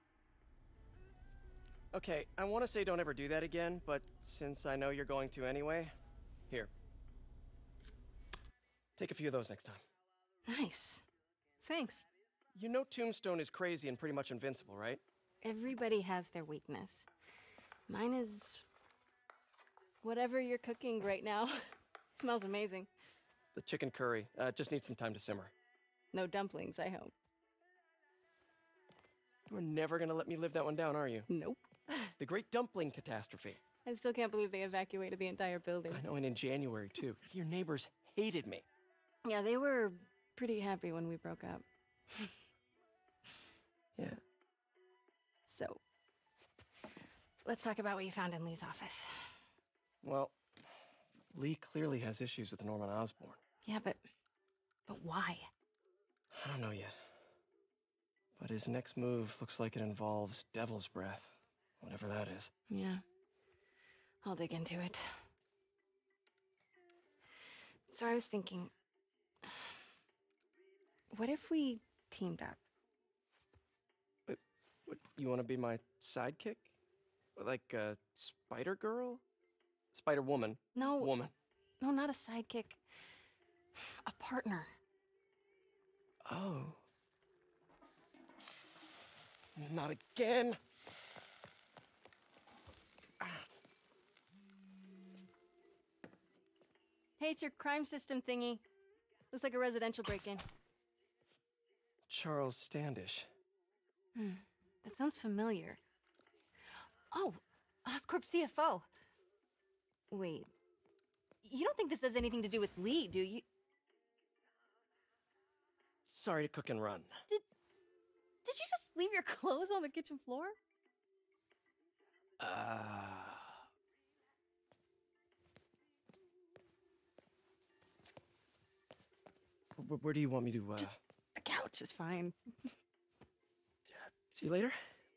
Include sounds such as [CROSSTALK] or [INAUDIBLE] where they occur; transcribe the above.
Okay, I want to say don't ever do that again, but since I know you're going to anyway, here. Take a few of those next time. Nice. Thanks. You know Tombstone is crazy and pretty much invincible, right? Everybody has their weakness. Mine is. whatever you're cooking right now. it [LAUGHS] smells amazing. The chicken curry uh, just needs some time to simmer. No dumplings, I hope. You're never gonna let me live that one down, are you? Nope. The Great Dumpling Catastrophe. I still can't believe they evacuated the entire building. I know, and in January too. Your neighbors hated me. Yeah, they were pretty happy when we broke up. Yeah. So, let's talk about what you found in Lee's office. Well, Lee clearly has issues with Norman Osborn. Yeah, but. but why? I don't know yet. But his next move looks like it involves Devil's Breath, whatever that is. Yeah. I'll dig into it. So I was thinking, what if we teamed up? What, you want to be my sidekick? Like a Spider Girl? Spider Woman. No, Woman. no, not a sidekick. A partner. Oh. Not again. Hey, it's your crime system thingy. Looks like a residential break-in. Charles Standish. Hmm, that sounds familiar. Oh, Oscorp CFO. Wait, you don't think this has anything to do with Lee, do you? Sorry to cook and run. Did did you just leave your [LAUGHS] clothes on the kitchen floor? Uh, where do you want me to? Uh... Just the couch is fine. uh, see you later.